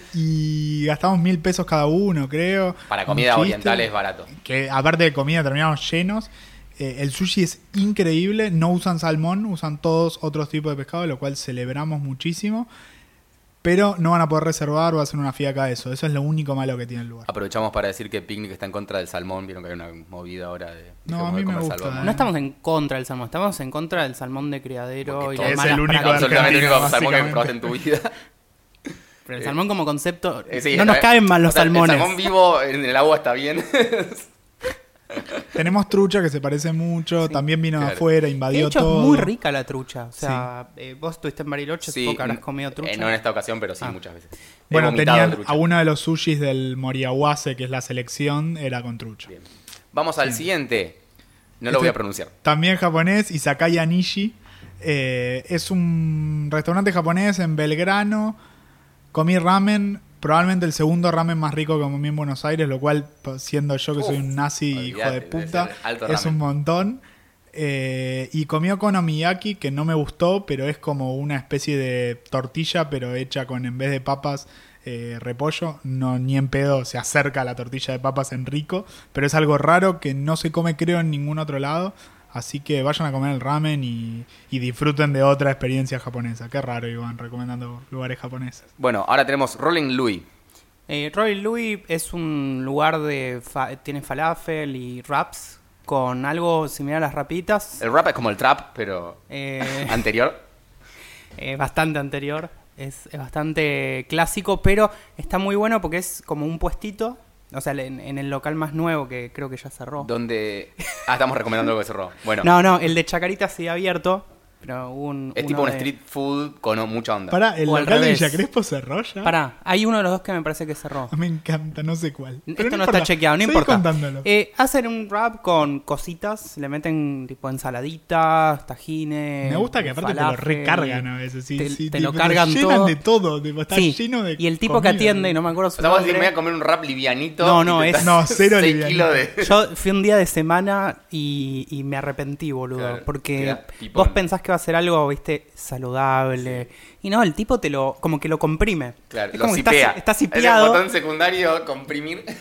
Y gastamos mil pesos cada uno, creo. Para Un comida chiste. oriental es barato. Que aparte de comida terminamos llenos. Eh, el sushi es increíble, no usan salmón, usan todos otros tipos de pescado, lo cual celebramos muchísimo. Pero no van a poder reservar, va a ser una fiaca de eso. Eso es lo único malo que tiene el lugar. Aprovechamos para decir que Picnic está en contra del salmón. Vieron que hay una movida ahora de. No, dejemos a mí de me comer gusta, eh. salmón. No estamos en contra del salmón, estamos en contra del salmón de criadero Porque y todo es las el malas único prácticas. Absolutamente el único Argentina, salmón que básicamente. probaste en tu vida. Pero el salmón como concepto, Eh, sí, no nos eh, caen mal los o sea, salmones. El salmón vivo en el agua está bien. Tenemos trucha que se parece mucho, también vino claro. de afuera, De invadió hecho, todo. es muy rica la trucha. O sea, eh, vos estuviste en Bariloche, supongo que habrás comido trucha. eh, no en esta ocasión, pero sí Ah. muchas veces. He Bueno, vomitado tenían trucha. a uno de los sushis del Moriawase, que es la selección, era con trucha. Bien. Vamos al siguiente. No lo Este- voy a pronunciar. También japonés, Izakaya Nishi. Eh, es un restaurante japonés en Belgrano. Comí ramen, probablemente el segundo ramen más rico que comí en Buenos Aires, lo cual, po- siendo yo que soy Uf, un nazi y hijo de olvidate, debe puta, ser alto es ramen. un montón. Eh, y comí okonomiyaki, que no me gustó, pero es como una especie de tortilla, pero hecha con, en vez de papas, eh, repollo. No, ni en pedo se acerca a la tortilla de papas en rico, pero es algo raro que no se come, creo, en ningún otro lado. Así que vayan a comer el ramen y, y disfruten de otra experiencia japonesa. Qué raro, Iván, recomendando lugares japoneses. Bueno, ahora tenemos Rolling Louis. Eh, Roy Louis es un lugar de. fa- tiene falafel y wraps con algo similar a las rapitas. El rap es como el trap, pero Eh, anterior. eh, bastante anterior. Es, es bastante clásico, pero está muy bueno porque es como un puestito. O sea, en, en el local más nuevo que creo que ya cerró. Donde. Ah, estamos recomendando algo que cerró. Bueno, No, no, el de Chacarita sigue abierto. Pero hubo un, es uno tipo un de- street food con mucha onda. Pará, ¿el O al local de revés. Villa Crespo cerró ya? Pará, hay uno de los dos que me parece que cerró. Me encanta, no sé cuál. Pero Esto no, está importa, chequeado, no seguí importa. contándolo. Eh, hacen un wrap con cositas, le meten tipo ensaladitas, tajines. Me gusta que aparte te lo falafel, recargan a veces. sí, te, sí, te tipo, lo cargan llenan todo. de todo, tipo, está Sí, lleno de Y el tipo comida. que atiende, no me acuerdo O su sea, vos decís, me voy nombre. a comer un rap livianito. No, y no, te es- das No, cero seis livianito. kilos de. Yo fui un día de semana y, y me arrepentí, boludo. Claro, porque queda pipón. vos pensás que va a ser algo, viste, saludable. Y no, el tipo te lo, como que lo comprime. Claro, es lo como que está- zipea. está Es el zipeado. botón secundario, comprimir.